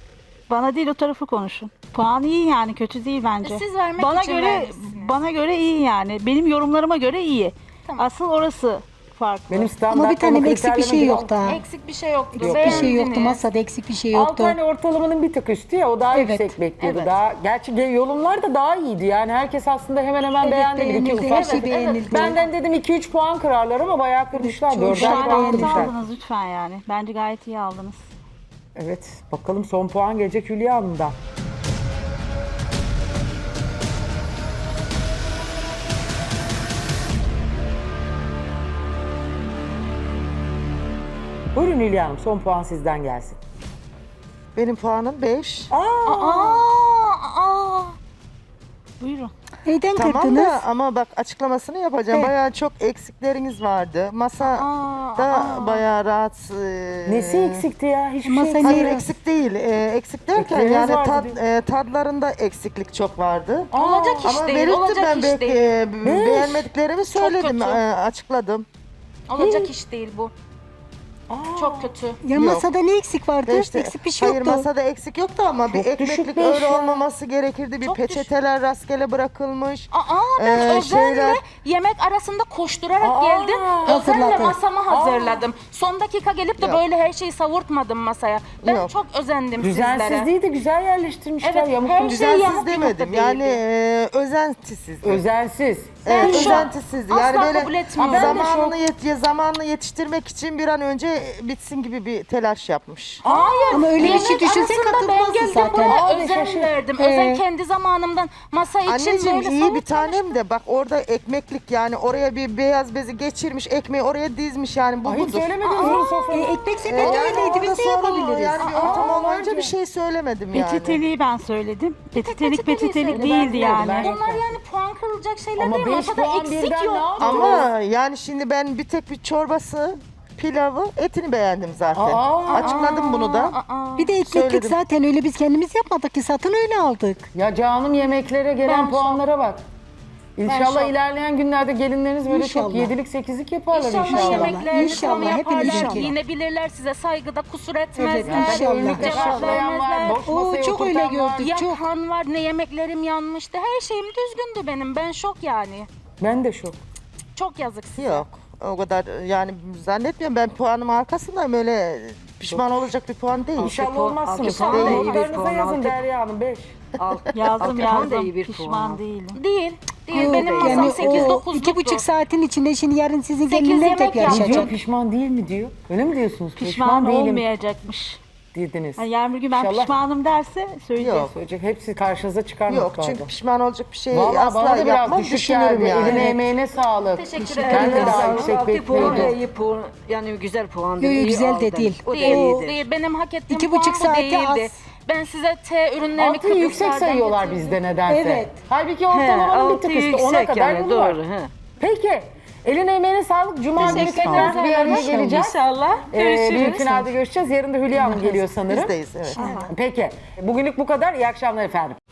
Bana değil o tarafı konuşun. Puan iyi yani kötü değil bence. Siz vermek bana için göre vermişsiniz. bana göre iyi yani. Benim yorumlarıma göre iyi. Tamam. Asıl orası farklı. Benim Ama bir tane eksik bir şey yok daha. Eksik bir şey yoktu. Yok. Bir şey yoktu Beğendiniz. masada eksik bir şey Alt yoktu. tane ortalamanın bir tık üstü ya o daha Evet. yüksek bekliyordu. Evet. Daha gerçi ge- yorumlar da daha iyiydi. Yani herkes aslında hemen hemen Evet, beğendi. Bir iki beğenildi, ufak. her şey beğenildi. Benden dedim 2-3 puan kırarlar ama bayağı kırmışlar. Çok Dörder tane puan altı kırmışlar. aldınız lütfen yani. Bence gayet iyi aldınız. Evet bakalım son puan gelecek Hülya Hanım'dan. Buyurun Hülya Hanım son puan sizden gelsin. Benim puanım 5. Aa, aa. Buyurun. Neyden Tamam kırdınız? da ama bak açıklamasını yapacağım. Evet. Bayağı çok eksikleriniz vardı. Masa Aa, da aa. bayağı rahat. e, Nesi eksikti ya? Hiçbir Masa şey Hayır eksik değil. E, eksik derken Ekleriniz yani vardı tad, diyor. e, tadlarında eksiklik çok vardı. Olacak iş Ama değil, belirttim olacak ben iş be- değil. e, be- beğenmediklerimi söyledim, kötü. e, açıkladım. Olacak iş değil bu. Çok kötü. Ya Yok. masada ne eksik vardı? İşte- eksik bir şey hayır yoktu. masada eksik yoktu ama bir Çok düşük ekmeklik öyle ya. olmaması gerekirdi. Bir Çok peçeteler rastgele bırakılmış. Aa ben Ee, özenle şeyler- yemek arasında koşturarak Aa, geldim. Özenle hazırladı. masamı hazırladım. Son dakika gelip de Yok. böyle her şeyi savurtmadım masaya. Ben Yok. çok özendim sizlere. Düzensizliği de güzel yerleştirmişler. Evet, yamuk her şey yamuk Düzensiz yumuk da demedim. Yani e, özentisiz. Özensiz. Evet, Ben şu an özentisizdi. asla Yani böyle kabul etmiyorum. Ben de zamanını, yet zamanını yetiştirmek için bir an önce bitsin gibi bir telaş yapmış. Hayır. Ama öyle bir yemek şey düşünse arasında ben katılmazsın geldim zaten. buraya Abi özen şaşır. verdim. He. Özen kendi zamanımdan masa için Anneciğim böyle iyi bir tanem de bak orada ekmeklik yani oraya bir beyaz bezi geçirmiş ekmeği oraya dizmiş yani bu Ay, hiç budur. söylemediniz bunu E, sofrada. ekmek E, sepeti yani öyleydi biz de yapabiliriz. Yani bir ortam olmayınca bir şey söylemedim yani. Peçeteliği ben söyledim. Peçetelik söyledim. değildi Ben yani. Bunlar yani puan kırılacak şeyler Ama değil. Beş puan eksik birden ne yok. yaptın? Ama yani şimdi ben bir tek bir çorbası, pilavı, etini beğendim zaten. Aa, Açıkladım bunu da. Aa. Bir de ekmeklik Söyledim. zaten öyle biz kendimiz yapmadık ki satın öyle aldık. Ya canım yemeklere gelen Ben puanlara bak. İnşallah şok. ilerleyen günlerde gelinleriniz böyle çok İnşallah. yedilik sekizlik yaparlar İnşallah, inşallah. yemeklerini İnşallah, tam hepimiz yaparlar. inşallah. Giyinebilirler size saygıda kusur etmezler. Evet, inşallah. Cevap Tekrarlayan var, vermezler. boş Oo, masaya çok öyle oturtan var. gördük. çok. Yakan var ne yemeklerim yanmıştı. Her şeyim düzgündü benim. Ben şok yani. Ben de şok. Çok yazık size. Yok. O kadar yani zannetmiyorum ben puanım arkasındayım öyle pişman olacak bir puan değil. İnşallah puan- olmazsınız. altı puan Değil, da iyi bir Notlarınıza puan, yazın altı- Derya Hanım 5. Yazdım Altı puan da yazdım. iyi bir puan. Pişman değilim. Değil. Değil. Yok, benim masam yani 8 o 9 iki buçuk saatin içinde şimdi yarın sizin Sekiz gelinler yemek tek yapacak. Yarışacak. pişman değil mi diyor. Öyle mi diyorsunuz? Pişman, değilim olmayacakmış. Dediniz. Hani yarın bir gün ben İnşallah. pişmanım derse söyleyeceğim. Yok. Söyleyecek hepsi karşınıza çıkar Yok notlarda. çünkü pişman olacak bir şey Vallahi asla bana da biraz yapmam düşük düşünürüm geldi. yani. Eline emeğine sağlık. Teşekkür Ben ederim. de daha yüksek altı puan da bekliyordum. iyi puan. Yani güzel puan. Yo, yo, iyi güzel de değil. O da Değil, iyidir. değil. Benim hak ettiğim İki puan buçuk bu saate değildi. az. Ben size T ürünlerini Altıyı yüksek sayıyorlar getirdim. bizde nedense. Evet. Halbuki He, ortalamanın bir altı tık üstü. Ona yüksek kadar yani var. doğru. He. Peki. Eline emeğine sağlık. Cuma günü Teşekkür tekrar ederim. bir araya geleceğiz. İnşallah. Ee, Görüşürüz. büyük finalde görüşeceğiz. Yarın da Hülya Hanım geliyor sanırım. Bizdeyiz evet. Peki. Bugünlük bu kadar. İyi akşamlar efendim.